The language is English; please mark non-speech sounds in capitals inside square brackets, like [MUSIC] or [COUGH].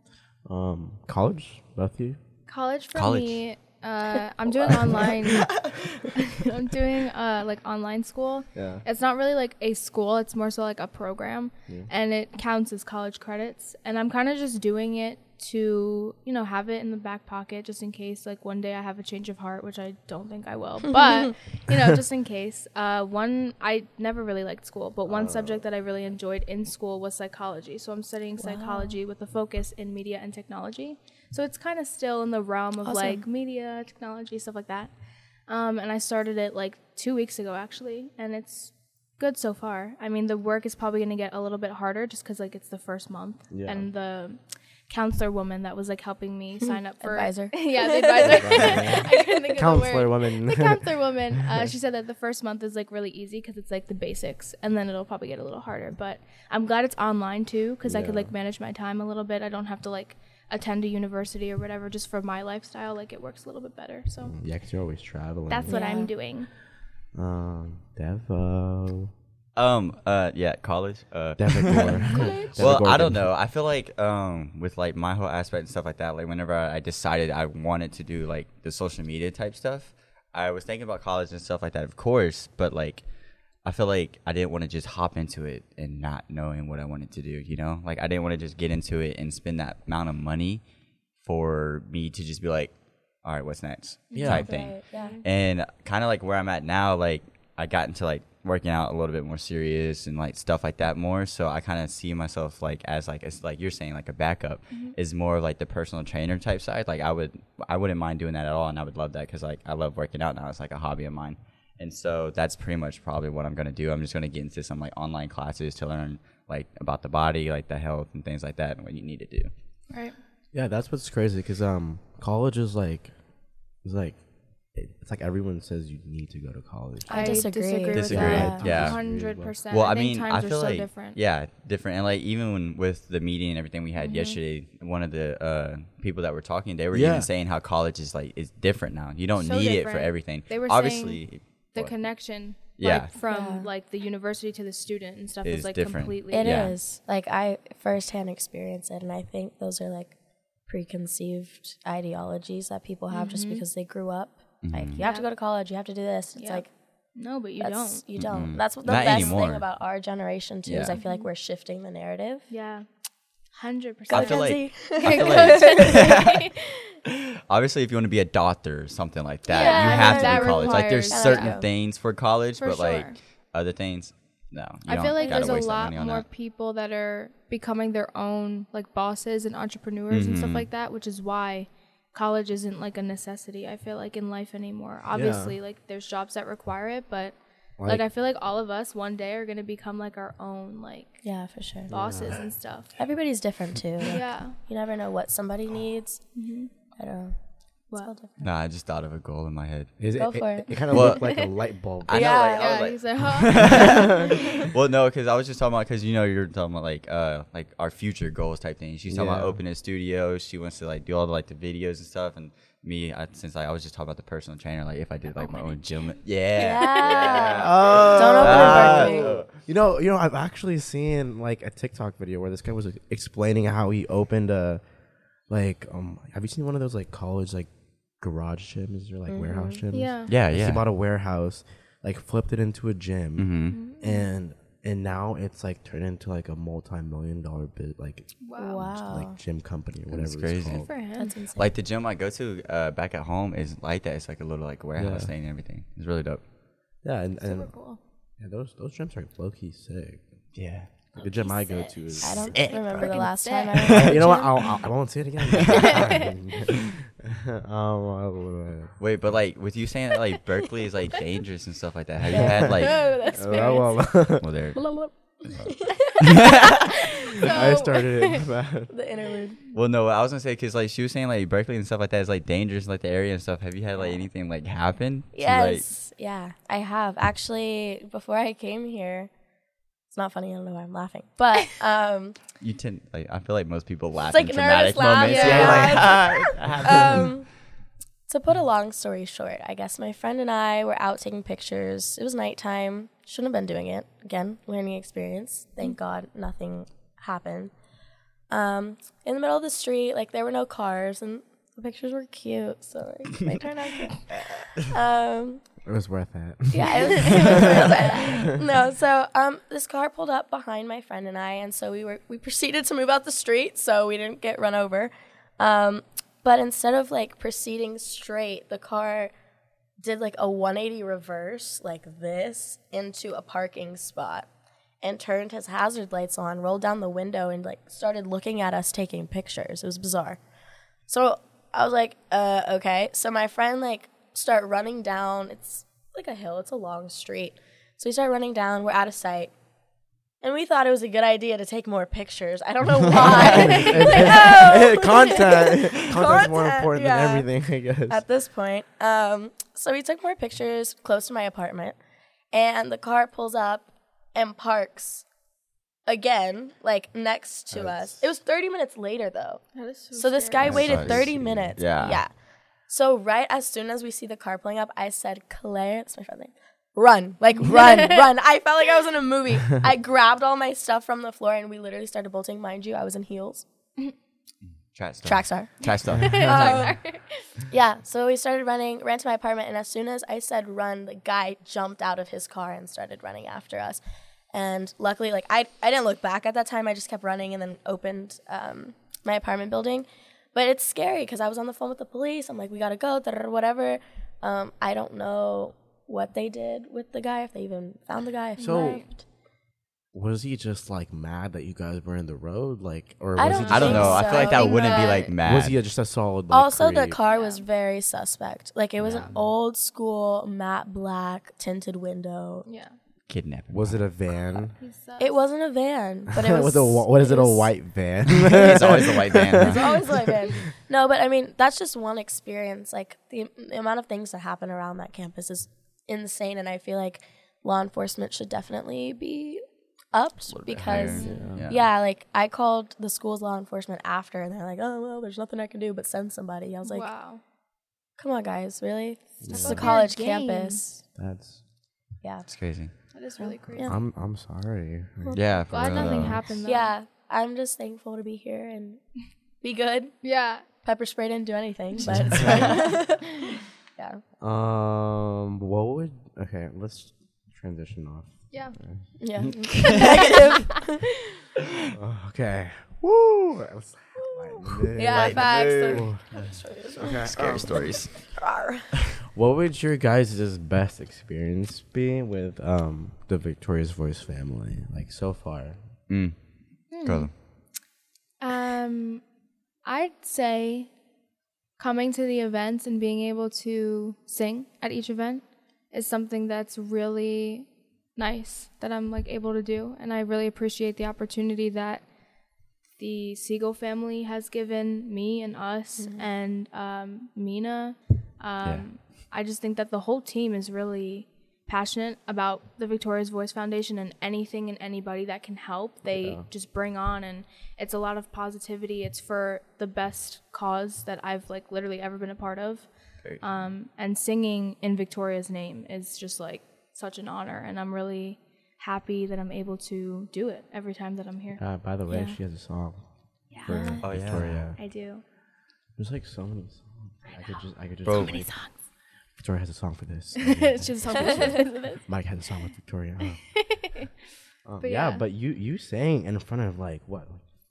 um, college, both of you. College for College. me. Uh, I'm doing online. [LAUGHS] I'm doing uh, like online school. Yeah. It's not really like a school. It's more so like a program, and it counts as college credits. And I'm kind of just doing it to you know have it in the back pocket just in case like one day I have a change of heart, which I don't think I will. But you know, just in case. Uh, one I never really liked school, but one subject that I really enjoyed in school was psychology. So I'm studying psychology with a focus in media and technology. So it's kind of still in the realm of Awesome. like media, technology, stuff like that. Um, and I started it like two weeks ago actually, and it's good so far. I mean, the work is probably going to get a little bit harder just because like it's the first month, Yeah. and the counselor woman that was like helping [LAUGHS] me sign up for Advisor. [LAUGHS] yeah, the advisor. [LAUGHS] I couldn't think of the word Counselor [LAUGHS] woman. [LAUGHS] the counselor woman uh, she said that the first month is like really easy because it's like the basics and then it'll probably get a little harder but i'm glad it's online too because i could like manage my time a little bit i don't have to like attend a university or whatever just for my lifestyle like it works a little bit better so yeah, because you're always traveling. that's what i'm Yeah. doing um, Devo. um, uh, yeah, college. Uh, [LAUGHS] [LAUGHS] Devo Gore. Devo well, I Gorgon. don't know. I feel like um, with like my whole aspect and stuff like that. Like whenever I I decided I wanted to do like the social media type stuff, I was thinking about college and stuff like that, of course. But like, I feel like I didn't want to just hop into it and not knowing what I wanted to do. You know, like I didn't want to just get into it and spend that amount of money for me to just be like, all right, what's next? Yeah, type thing Right, yeah. and kind of like where I'm at now, like I got into like working out a little bit more serious and like stuff like that more. So I kind of see myself like as like it's like you're saying like a backup is more of like the personal trainer type side. Like I would I wouldn't mind doing that at all, and I would love that because like I love working out now. It's like a hobby of mine, and so that's pretty much probably what I'm gonna do. I'm just gonna get into some like online classes to learn like about the body, like the health and things like that, and what you need to do. right Yeah, that's what's crazy because um, college is like, it's like, it- it's like everyone says you need to go to college. I disagree. Disagree. With that. Yeah. 100%. Well, I, I, think mean, I times feel are so like different. Mm-hmm. yeah, different, and like even when, with the meeting and everything we had yesterday, one of the uh, people that were talking, they were Yeah. even saying how college is like is different now. You don't So need it for different. everything. They were obviously The [LAUGHS] what? connection Yeah. like, from Yeah. like the university to the student and stuff is, Is like different. completely It is Yeah. Like I firsthand experience it and I Mm-hmm. think those are like preconceived ideologies that people have just because they grew up Like you have to go to college, you have to do this. It's Yeah. like No, but you that's don't. you don't. That's what the Mm-hmm. Not best anymore. thing about our generation too is Yeah. I feel like we're shifting the narrative. Yeah, hundred I percent. feel like Gen Z. [LAUGHS] I feel like- [LAUGHS] obviously if you want to be a doctor or something like that, Yeah, you I have know. to That do college. Like there's requires- certain Yeah. things for college, For but like sure. other things, no. you I don't feel like gotta there's a waste that lot money on more that. people that are becoming their own like bosses and entrepreneurs and Mm-hmm. stuff like that, which is why college isn't like a necessity. I feel like in life anymore. Obviously, like there's jobs that require it, but like, Like- I feel like all of us one day are gonna become like our own like yeah, for sure. bosses and stuff. Everybody's different too. [LAUGHS] Like, Yeah. You never know what somebody needs. Mm-hmm. I don't know. Well, No, I just thought of a goal in my head. Is it, Go it, for it. kind of Well- looked like a light bulb. I know, like, Yeah. I was [LAUGHS] yeah, like- he's [LAUGHS] like, huh? well, no, because I was just talking about because you know you're talking about like uh like our future goals type thing. She's talking about Yeah. opening a studio. She wants to like do all the like the videos and stuff. And me, I, since like, I was just talking about the personal trainer, like if I did like my own gym, yeah, Yeah. Oh, Don't open a Uh, burger. you know, you know, I've actually seen like a TikTok video where this guy was like, explaining how he opened a like um. Have you seen one of those like college like garage gyms or like warehouse gyms? yeah. yeah, He yeah. Mm-hmm. bought a warehouse, like flipped it into a gym, and and now it's like turned into like a multi-million dollar bit like Wow. Wow. like gym company or whatever it's crazy. called. For him. That's insane. Like the gym I go to uh, back at home is like that. It's like a little like warehouse Yeah. thing and everything. It's really dope. Yeah, and, Super and cool. yeah, those those gyms are low key sick. Yeah. Like the gym I go to [LAUGHS] is. [LAUGHS] I don't remember the last [LAUGHS] time I sick. went to you know what? gym. I'll, I'll, I won't say it again. [LAUGHS] um, Wait, but like with you saying that like Berkeley is like dangerous and stuff like that. Have you had like? I, well, Well, there. I started it. my bad. the interlude. Well, no, I was gonna say because like she was saying like Berkeley and stuff like that is like dangerous, like the area and stuff. Have you had like anything like happen? to, like- Yes. yeah, I have. Actually, before I came here, it's not funny. I don't know why I'm laughing. [LAUGHS] But um, you tend like I feel like most people laugh It's like in nervous dramatic laugh. moments. Yeah. [LAUGHS] like, um, to put a long story short, I guess my friend and I were out taking pictures. It was nighttime. Shouldn't have been doing it. Again, learning experience. Thank God nothing happened. Um, in the middle of the street, like there were no cars, and the pictures were cute. So like, they turned out cute. Um, It was worth it. Yeah, [LAUGHS] it was, it was real bad. No, so um, this car pulled up behind my friend and I, and so we were we proceeded to move out the street, so we didn't get run over. Um, but instead of like proceeding straight, the car did like a 180 reverse, like this, into a parking spot, and turned his hazard lights on, rolled down the window, and like started looking at us taking pictures. It was bizarre. So I was like, uh, okay. So my friend like start running down. It's like a hill. It's a long street. So we start running down. We're out of sight. And we thought it was a good idea to take more pictures. I don't know [LAUGHS] why. [LAUGHS] content, content's more Content, important yeah. than everything, I guess. at this point. Um, so we took more pictures close to my apartment, and the car pulls up and parks again, like next to us. It was 30 minutes later though. That is so, So this scary. guy That's waited nice. 30 minutes. Yeah. Yeah. So right as soon as we see the car pulling up, I said, Claire, that's my friend name. Run, like run, run. I felt like I was in a movie. [LAUGHS] I grabbed all my stuff from the floor and we literally started bolting. Mind you, I was in heels. track stuff. Track star. Track stuff. Yeah. So we started running, ran to my apartment, and as soon as I said run, the guy jumped out of his car and started running after us. And luckily, like I, I didn't look back at that time. I just kept running and then opened um, my apartment building. But it's scary because I was on the phone with the police. I'm like, we gotta go, da-da-da, whatever. Um, I don't know what they did with the guy, if they even found the guy, if So- he left. was he just like mad that you guys were in the road, like, or was I he don't just, I don't know. I feel like that So- wouldn't be like Was mad. was he just a solid? Like, also, the creep? car was very suspect. Like it was an old school matte black tinted window. Yeah. kidnapped? [LAUGHS] Was it a van? It wasn't a van, but it was. was a, wh- what is [LAUGHS] it? A was- white van? [LAUGHS] it's always a white man. It's always like van. No, but I mean that's just one experience. Like the, the amount of things that happen around that campus is insane, and I feel like law enforcement should definitely be upped because yeah. like I called the school's law enforcement after, and they're like, "Oh well, there's nothing I can do but send somebody." I was like, wow. "Come on, guys, really? This is up a your college game." campus." That's. Yeah, It's crazy. That is really crazy. Yeah. I'm I'm sorry. Yeah. For Glad real, nothing though. happened though. yeah. I'm just thankful to be here and be good. Yeah. Pepper spray didn't do anything, but it's fine. Yeah. Um, what would okay? Let's transition off. Yeah. [LAUGHS] Yeah. Okay. Woo! That was- Yeah, facts. Like, Okay. Oh. Scary stories. [LAUGHS] What would your guys' best experience be with um the Victoria's Voice family? Like so far, Go. Um, I'd say coming to the events and being able to sing at each event is something that's really nice that I'm like able to do, and I really appreciate the opportunity that the Siegel family has given me and us and um, Mina. Um, I just think that the whole team is really passionate about the Victoria's Voice Foundation and anything and anybody that can help. They just bring on, and it's a lot of positivity. It's for the best cause that I've like literally ever been a part of. Um, and singing in Victoria's name is just like such an honor, and I'm really happy that I'm able to do it every time that I'm here. uh, by the way, Yeah. she has a song for Yeah, Oh, yeah. Victoria. I do. There's like so many songs. I, could just, I could just. Bro. So many songs. Victoria has a song for this. it's just [LAUGHS] Mike has a song with Victoria. huh? Um, But yeah, yeah. but you you sang in front of like what, like